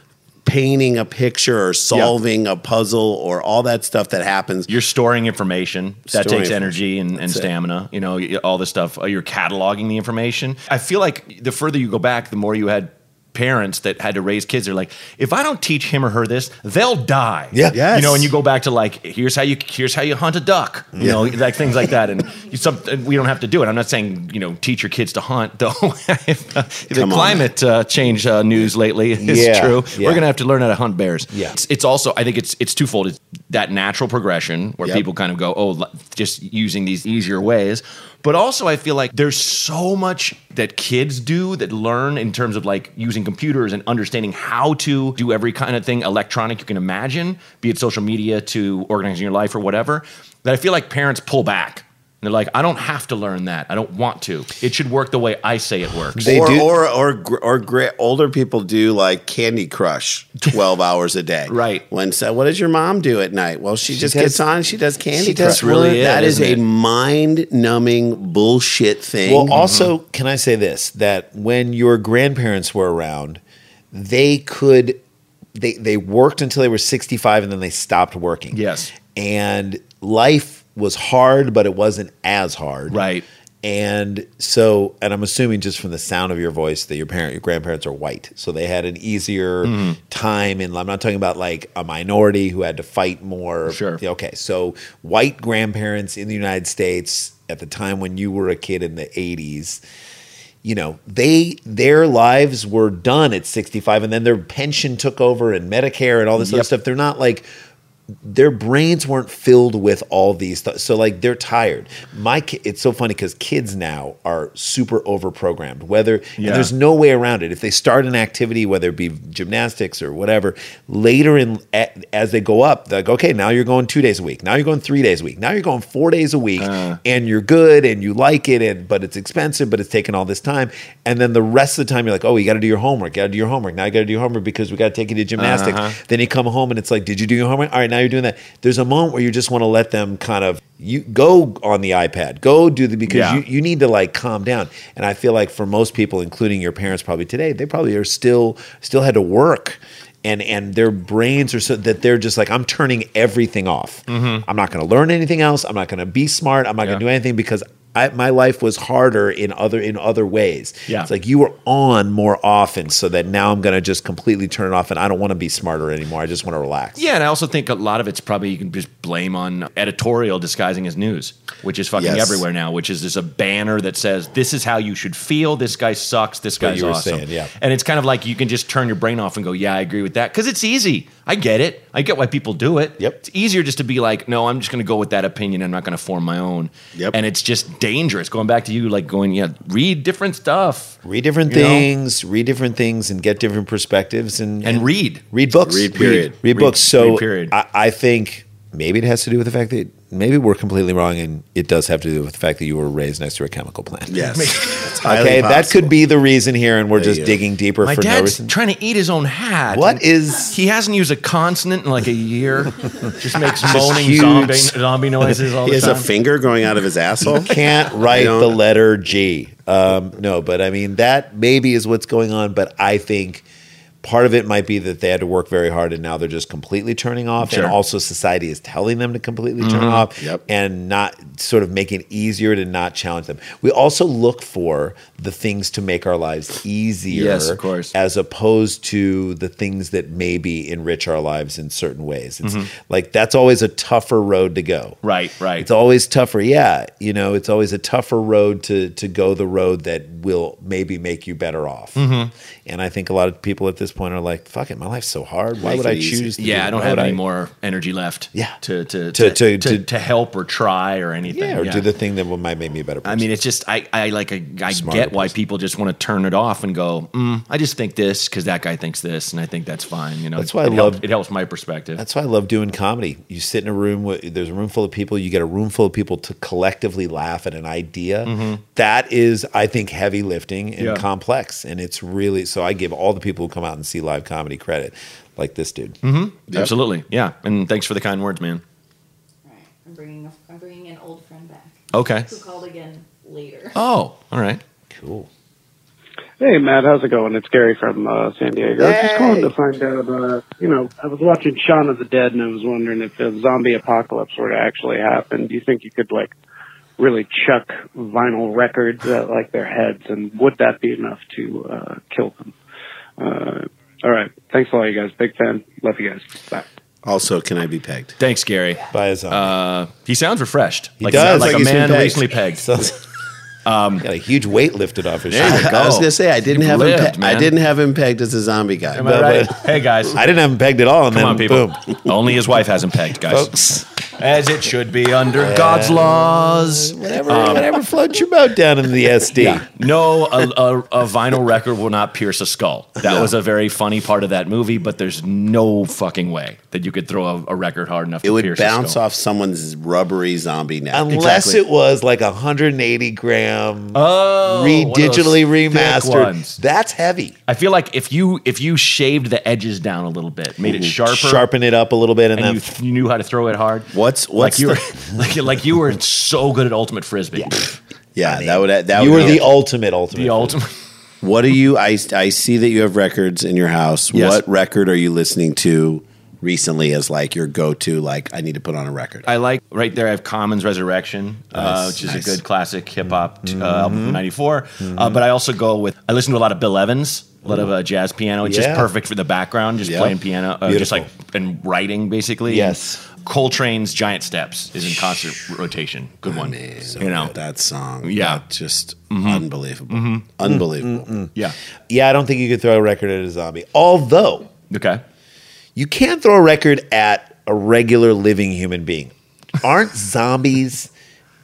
painting a picture or solving a puzzle or all that stuff that happens. you're storing information that Storing takes information. energy and, and stamina you know y- all this stuff Uh, you're cataloging the information i feel like the further you go back the more you had parents that had to raise kids they're like if i don't teach him or her this they'll die Yeah. you know Yes. and you go back to like here's how you here's how you hunt a duck you know like things like that and you some and we don't have to do it i'm not saying you know teach your kids to hunt though if, uh, the on. climate uh, change uh, news lately is Yeah. true Yeah. we're gonna have to learn how to hunt bears Yeah. it's, it's also i think it's it's twofold it's that natural progression where Yep. people kind of go, oh, l- just using these easier ways. But also, I feel like there's so much that kids do that learn in terms of like using computers and understanding how to do every kind of thing electronic you can imagine, be it social media to organizing your life or whatever, that I feel like parents pull back. they're like, I don't have to learn that. I don't want to. It should work the way I say it works. They or, do- or or gr- or gra- older people do like Candy Crush twelve hours a day. Right. When so, what does your mom do at night? Well, she, just does- gets on. and She does Candy She Crush. does really it, that is isn't a it? mind numbing bullshit thing. Mm-hmm. Well, also, can I say this? That when your grandparents were around, they could they they worked until they were 65 and then they stopped working. Yes. And life was hard, but it wasn't as hard. Right. And so, and I'm assuming just from the sound of your voice that your parent, your grandparents are white, so they had an easier Mm-hmm. time. And I'm not talking about like a minority who had to fight more. Sure. Okay, so white grandparents in the United States at the time when you were a kid in the 80s, you know, they their lives were done at 65, and then their pension took over and Medicare and all this other Yep. stuff. They're not like their brains weren't filled with all these thoughts. So like they're tired. My ki- it's so funny because kids now are super over programmed. Whether Yeah. and there's no way around it. If they start an activity, whether it be gymnastics or whatever, later in a- as they go up, they're like okay, now you're going two days a week. Now you're going three days a week. Now you're going four days a week, and you're good and you like it. And but it's expensive, but it's taking all this time. And then the rest of the time, you're like, oh, you got to do your homework. Got to do your homework. Now you got to do your homework because we got to take you to gymnastics. Then you come home and it's like, did you do your homework? All right, now you're doing that. There's a moment where you just want to let them kind of you go on the iPad, go do the because Yeah. you, you need to like calm down. And I feel like for most people, including your parents, probably today, they probably are still still had to work. And, and their brains are so that they're just like I'm turning everything off. I'm not going to learn anything else. I'm not going to be smart. I'm not Mm-hmm. going Yeah. to do anything because I, my life was harder in other in other ways. Yeah. It's like you were on more often, so that now I'm going to just completely turn it off, and I don't want to be smarter anymore. I just want to relax. Yeah, and I also think a lot of it's probably you can just blame on editorial disguising as news, which is fucking Yes. everywhere now. Which is just a banner that says this is how you should feel. This guy sucks. This what guy's you were awesome. saying, yeah. and it's kind of like you can just turn your brain off and go, yeah, I agree with that because it's easy. I get it. I get why people do it. Yep. It's easier just to be like, no, I'm just going to go with that opinion. I'm not going to form my own. Yep. And it's just dangerous. Going back to you, like going, yeah, read different stuff Read different You know? things, read different things, and get different perspectives, and and read. read books. Read, period. Read, read Read- books. So read, period. I, I think maybe it has to do with the fact that maybe we're completely wrong, and it does have to do with the fact that you were raised next to a chemical plant. yes, It's highly Okay, that could possible. be the reason here, and we're just you go. digging deeper My for no dad's reason. trying to eat his own hat. What is He hasn't used a consonant in like a year. Just makes moaning huge. zombie, zombie noises all He the has a time. finger growing out of his asshole. can't write don't- the letter G. Um, no, but I mean that maybe is what's going on. But I think part of it might be that they had to work very hard, and now they're just completely turning off. Sure. Mm-hmm. And also, society is telling them to completely turn off, Yep. and not sort of make it easier to not challenge them. We also look for the things to make our lives easier, Yes, of course. as opposed to the things that maybe enrich our lives in certain ways. It's Mm-hmm. like that's always a tougher road to go. right, right. It's always tougher. Yeah, you know, it's always a tougher road to to go the road that will maybe make you better off. Mm-hmm. And I think a lot of people at this point are like, "Fuck it, my life's so hard. Why Make would it I easy." choose?" to do yeah, that? I don't Why have would any more energy left. Yeah. To to To- to to, to- to, to- help or try or anything. Yeah, or do the thing that will- might make me a better person. I mean, it's just I, I like I, I Smarter get why person. people just want to turn it off and go. Mm, I just think this because that guy thinks this, and I think that's fine. You know, That's why I it helps- love- it. Helps my perspective. That's why I love doing comedy. You sit in a room with there's a room full of people. You get a room full of people to collectively laugh at an idea. That is, I think, heavy lifting and Mm-hmm. Yeah. complex. And it's really so. I give all the people who come out and see live comedy credit, like this dude. Mm-hmm. Absolutely. Yeah, and thanks for the kind words, man. Alright, I'm bringing a, I'm bringing an old friend back Okay. who called again later. Oh, all right. Cool. Hey, Matt, how's it going? It's Gary from uh, San Diego. Just calling to find out, uh, you know, I was watching Shaun of the Dead and I was wondering if the zombie apocalypse were to actually happen, do you think you could, like, really chuck vinyl records at, like, their heads and would that be enough to uh, kill them? Uh, all right. Thanks a lot, you guys. Big fan. Love you guys. Bye. Also, can I be pegged? Thanks, Gary. By his own. Uh, he sounds refreshed. He like, does, like, like a he's been man pegged. recently pegged. So, Um, got a huge weight lifted off his There shoulder. you go. I was gonna say I didn't You have him. lived, Pe- I man. didn't have him pegged as a zombie guy. Am I right? Hey guys, I didn't have him pegged at all, and come then on, people. boom, Only his wife hasn't pegged, guys. folks. as it should be under God's laws. Whatever, Um, whatever floats your boat down in the SD. No, a, a, a vinyl record will not pierce a skull. That was a very funny part of that movie, but there's no fucking way that you could throw a, a record hard enough It to would pierce a bounce skull. off someone's rubbery zombie neck. Unless Exactly. it was like a 180 gram Oh, re one of those digitally thick remastered. ones. That's heavy. I feel like if you if you shaved the edges down a little bit, made it sharper, Sharpen it up a little bit, and, and then you, you knew how to throw it hard. What's like what's you were the- like, like you were so good at ultimate frisbee. yeah? that would that you would were be the it. ultimate ultimate. The ultimate. What are you? I I see that you have records in your house. Yes. What record are you listening to recently? As like your go to? Like I need to put on a record. I like right there. I have Common's Resurrection, uh, Nice, which is nice. a good classic hip hop t- uh, album from '94. Uh, but I also go with I listen to a lot of Bill Evans, a lot of uh, jazz piano. It's Yeah. just perfect for the background, just Yeah. playing piano, uh, just Beautiful. like and writing basically. Yes. Coltrane's Giant Steps is in concert rotation. Good one. So you know, good, that song. Yeah. Mm-hmm. That just unbelievable, unbelievable. yeah. Yeah, I don't think you could throw a record at a zombie. Although Okay. you can throw a record at a regular living human being. Aren't zombies?